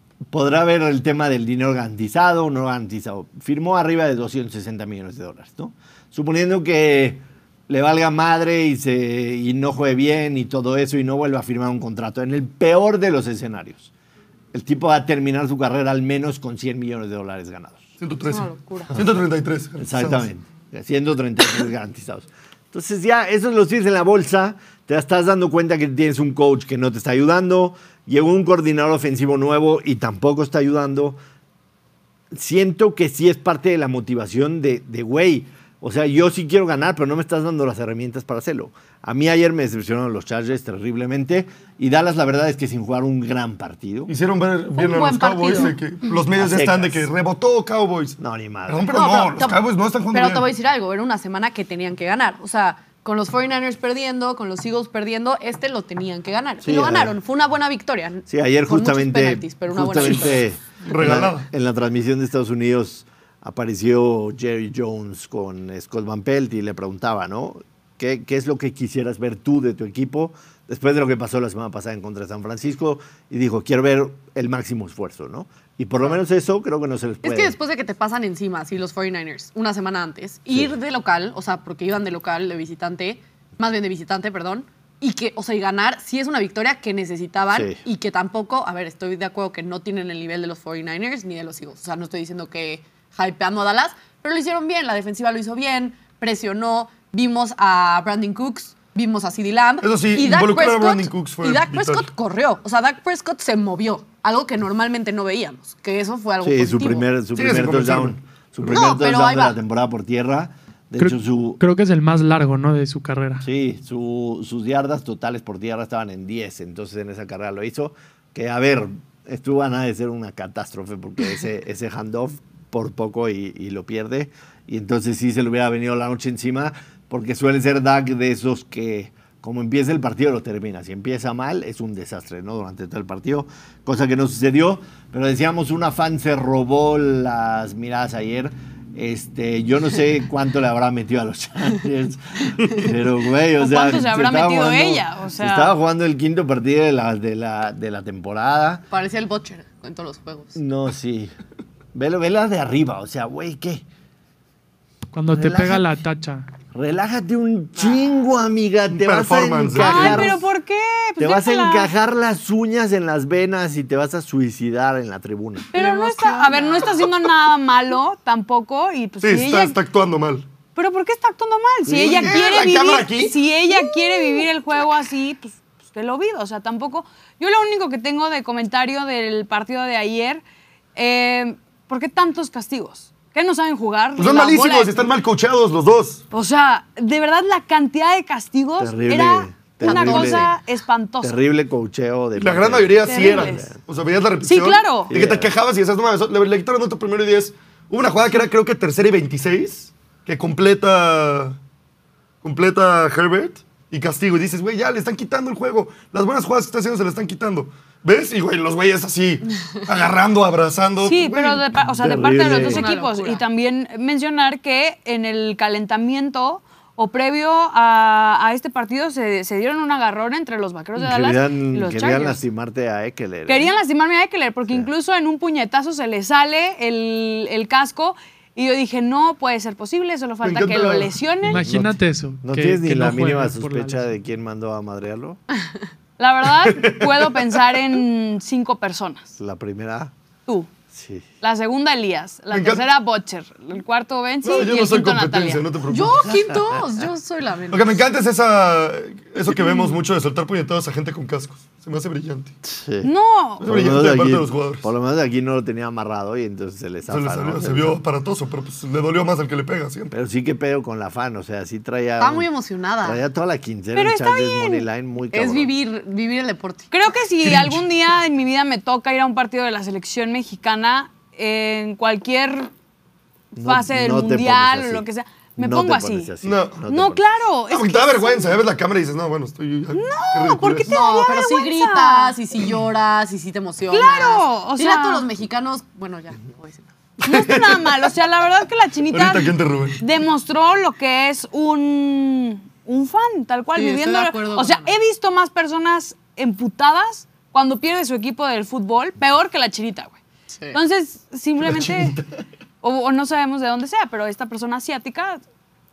podrá haber el tema del dinero garantizado o no garantizado. Firmó arriba de 260 millones de dólares, ¿no? Suponiendo que le valga madre y, se, y no juegue bien y todo eso y no vuelva a firmar un contrato. En el peor de los escenarios, el tipo va a terminar su carrera al menos con 100 millones de dólares ganados. 113. Es una locura. 133. Exactamente. 133 garantizados. Entonces ya esos los tienes en la bolsa, te estás dando cuenta que tienes un coach que no te está ayudando, llegó un coordinador ofensivo nuevo y tampoco está ayudando. Siento que sí es parte de la motivación de, de güey, O sea, yo sí quiero ganar, pero no me estás dando las herramientas para hacerlo. A mí ayer me decepcionaron los Chargers terriblemente y Dallas la verdad es que sin jugar un gran partido. Hicieron ver bien a buen los Cowboys partido. de que los medios ya están de que rebotó Cowboys. No, ni madre. Perdón, pero No, no, pero los Cowboys no están jugando Pero bien. te voy a decir algo, era una semana que tenían que ganar. O sea, con los 49ers perdiendo, con los Eagles perdiendo, este lo tenían que ganar. Sí, y lo ganaron, fue una buena victoria. Sí, ayer Con muchos justamente, penaltis, pero una buena justamente victoria. en, la, Regalada. en la transmisión de Estados Unidos apareció Jerry Jones con Scott Van Pelt y le preguntaba, ¿no? ¿Qué, qué es lo que quisieras ver tú de tu equipo después de lo que pasó la semana pasada en contra de San Francisco? Y dijo, quiero ver el máximo esfuerzo, ¿no? Y por lo menos eso creo que no se les Es puede. que después de que te pasan encima, así los 49ers, una semana antes, ir de local, o sea, porque iban de local, de visitante, más bien de visitante, perdón, y que, o sea, y ganar, sí es una victoria que necesitaban Sí. y que tampoco, a ver, estoy de acuerdo que no tienen el nivel de los 49ers ni de los Eagles. O sea, no estoy diciendo que hypeando a Dallas, pero lo hicieron bien, la defensiva lo hizo bien, presionó, vimos a Brandon Cooks, vimos a CeeDee Lamb. Eso sí, y Dak a Prescott, Brandon Cooks fue y Dak vital. Prescott corrió, o sea, Dak Prescott se movió, algo que normalmente no veíamos, que eso fue algo Sí, positivo. su primer, su Sí, primer touchdown. Su No, primer pero touchdown de la temporada por tierra. De Creo, hecho, su, creo que es el más largo, ¿no? De su carrera. Sí, su- sus yardas totales por tierra estaban en 10, entonces en esa carrera lo hizo. Que, a ver, estuvo a nada de ser una catástrofe porque ese, ese handoff por poco y, y lo pierde. Y entonces sí se le hubiera venido la noche encima porque suele ser Dak de esos que como empieza el partido lo termina. Si empieza mal es un desastre, ¿no? Durante todo el partido, cosa que no sucedió. Pero decíamos, una fan se robó las miradas ayer. Este, yo no sé cuánto le habrá metido a los Chargers, pero güey, o, ¿O sea, cuánto se habrá metido ella? O se sea- estaba jugando el quinto partido de la, de la, de la temporada. Parecía el Butcher en todos los juegos. No, sí. Velo, vela de arriba, o sea, güey, ¿qué? Cuando te pega la tacha. Relájate un chingo, amiga. Te vas a Performance, ¿eh? encajar. Ay, pero ¿por qué? Pues te vas a encajar las uñas en las venas y te vas a suicidar en la tribuna. Pero no está, a ver, no está haciendo nada malo tampoco y pues Sí, si está, ella- está actuando mal. pero ¿por qué está actuando mal? Si ella ¿Qué? quiere ¿La cámara aquí? vivir, si ella quiere vivir el juego así, pues, pues que lo viva, o sea, tampoco. Yo lo único que tengo de comentario del partido de ayer, eh, ¿por qué tantos castigos? ¿Qué no saben jugar? Pues son malísimos, de- están mal coachados los dos. O sea, de verdad la cantidad de castigos Terrible, era una cosa espantosa. Terrible cocheo de La parte gran mayoría sí eran. O sea, veías la repetición. Sí, claro. De que te quejabas y decías, no le, le quitaron otro primero y diez. Hubo una jugada que era creo que tercera y 26, que completa, completa Herbert y castigo. Y dices, güey, ya le están quitando el juego. Las buenas jugadas que está haciendo se le están quitando. ¿Ves? Y güey, los güeyes así, agarrando, abrazando. Sí, Güey, pero de, pa- o sea, de parte de los dos Una equipos. locura. Y también mencionar que en el calentamiento o previo a, a este partido se, se dieron un agarrón entre los vaqueros de Dallas y Querían, los querían Chargers. lastimarte a Eckler. ¿eh? Querían lastimarme a Eckler porque incluso en un puñetazo se le sale el, el casco y yo dije, no puede ser posible, solo falta que lo lesionen. Imagínate eso. ¿No que- tienes ni que la no mínima la sospecha de quién mandó a madrearlo? La verdad, puedo pensar en cinco personas. La primera, Tú. Sí. La segunda, Elías. La tercera, Butcher. El cuarto, Benzi. No, y yo el no soy quinto, competencia, Natalia. no te preocupes. Yo, quintos, yo soy la menos. Lo que me encanta es esa, eso que vemos mucho de soltar puñetados a gente con cascos. Se me hace brillante. sí. No, Es Por lo, brillante menos de de parte aquí, de los jugadores. por lo menos aquí no lo tenía amarrado y entonces se le Se, zafa, salió, ¿no? se vio aparatoso, pero pues le dolió más al que le pega siempre. Pero sí que pedo con la fan, o sea, sí traía... Estaba muy emocionada. Traía toda la quincena Pero está bien. Money Line muy cabrón. Es vivir, vivir el deporte. Creo que si algún día en mi vida me toca ir a un partido de la selección mexicana, en cualquier No- fase del no mundial o lo que sea, me No pongo te así. pones así. No. claro. es porque que te da sí. vergüenza, ya ves la cámara y dices, no, bueno, estoy... No, ¿por qué te No, pero si gritas y si lloras y si te emocionas. Claro, o sea- a todos los mexicanos, bueno, ya, no voy a decir nada. No está nada mal. O sea, la verdad que la chinita demostró lo que es un, un fan, tal cual, Sí, estoy viviendo. de acuerdo o sea, he visto más personas emputadas cuando pierde su equipo del fútbol, peor que la chinita, güey. Sí. Entonces, simplemente, o, o no sabemos de dónde sea, pero esta persona asiática